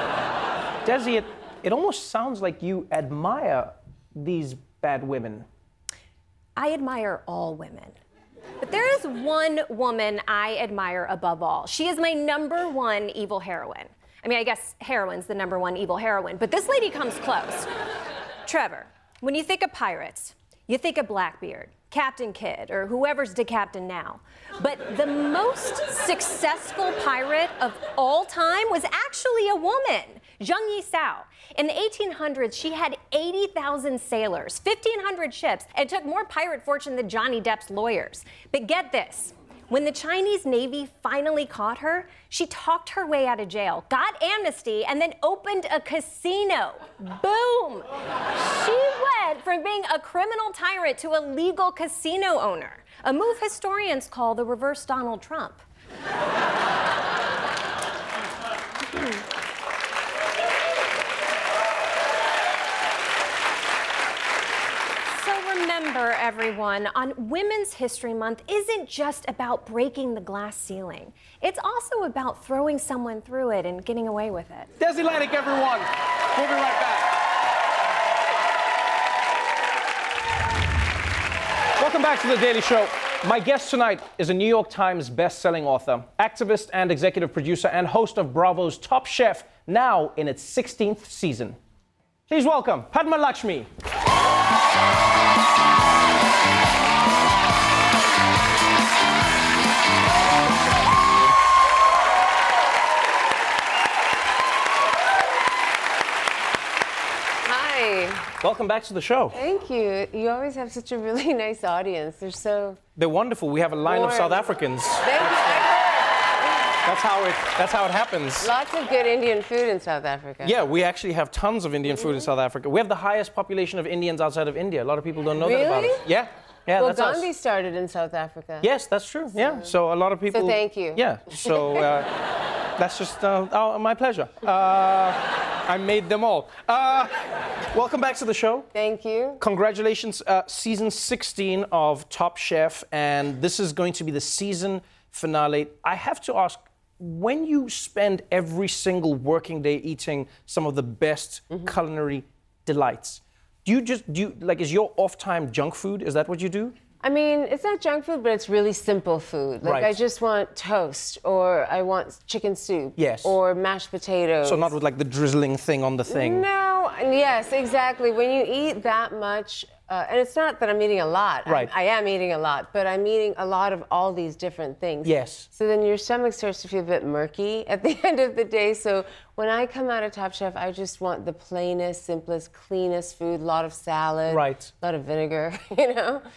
Desi, it, it almost sounds like you admire these bad women. I admire all women. But there is one woman I admire above all. She is my number one evil heroine. I mean, I guess heroine's the number one evil heroine, but this lady comes close. Trevor, when you think of pirates, you think of Blackbeard, Captain Kidd, or whoever's the captain now. But the most successful pirate of all time was actually a woman, Zheng Yi Sao. In the 1800s, she had 80,000 sailors, 1,500 ships, and took more pirate fortune than Johnny Depp's lawyers. But get this. When the Chinese Navy finally caught her, she talked her way out of jail, got amnesty, and then opened a casino. Boom! She went from being a criminal tyrant to a legal casino owner, a move historians call the reverse Donald Trump. So remember, everyone, on Women's History Month isn't just about breaking the glass ceiling. It's also about throwing someone through it and getting away with it. Desi Lydic, everyone. We'll be right back. Welcome back to The Daily Show. My guest tonight is a New York Times best-selling author, activist and executive producer, and host of Bravo's Top Chef, now in its 16th season. Please welcome Padma Lakshmi. Welcome back to the show. Thank you. You always have such a really nice audience. They're so. They're wonderful. We have a line of South Africans. Thank you. That's how it. That's how it happens. Lots of good Indian food in South Africa. Yeah, we actually have tons of Indian food in mm-hmm. South Africa. We have the highest population of Indians outside of India. A lot of people don't know that about us. Really? Yeah, yeah, well, that's us. Gandhi started in South Africa. Yes, that's true. Yeah, so a lot of people. So thank you. Yeah, so uh, that's just uh, oh, my pleasure. Uh, I made them all. Uh, welcome back to the show. Thank you. Congratulations, uh, season 16 of Top Chef, and this is going to be the season finale. I have to ask. When you spend every single working day eating some of the best Mm-hmm. culinary delights, do you just do you, like is your off time junk food? Is that what you do? I mean, it's not junk food, but it's really simple food. Like Right. I just want toast, or I want chicken soup, Yes. or mashed potatoes. So not with like the drizzling thing on the thing. No, yes, exactly. When you eat that much, uh, and it's not that I'm eating a lot. I'm- Right. I am eating a lot, but I'm eating a lot of all these different things. Yes. So then your stomach starts to feel a bit murky at the end of the day. So when I come out of Top Chef, I just want the plainest, simplest, cleanest food. A lot of salad. Right. A lot of vinegar. You know.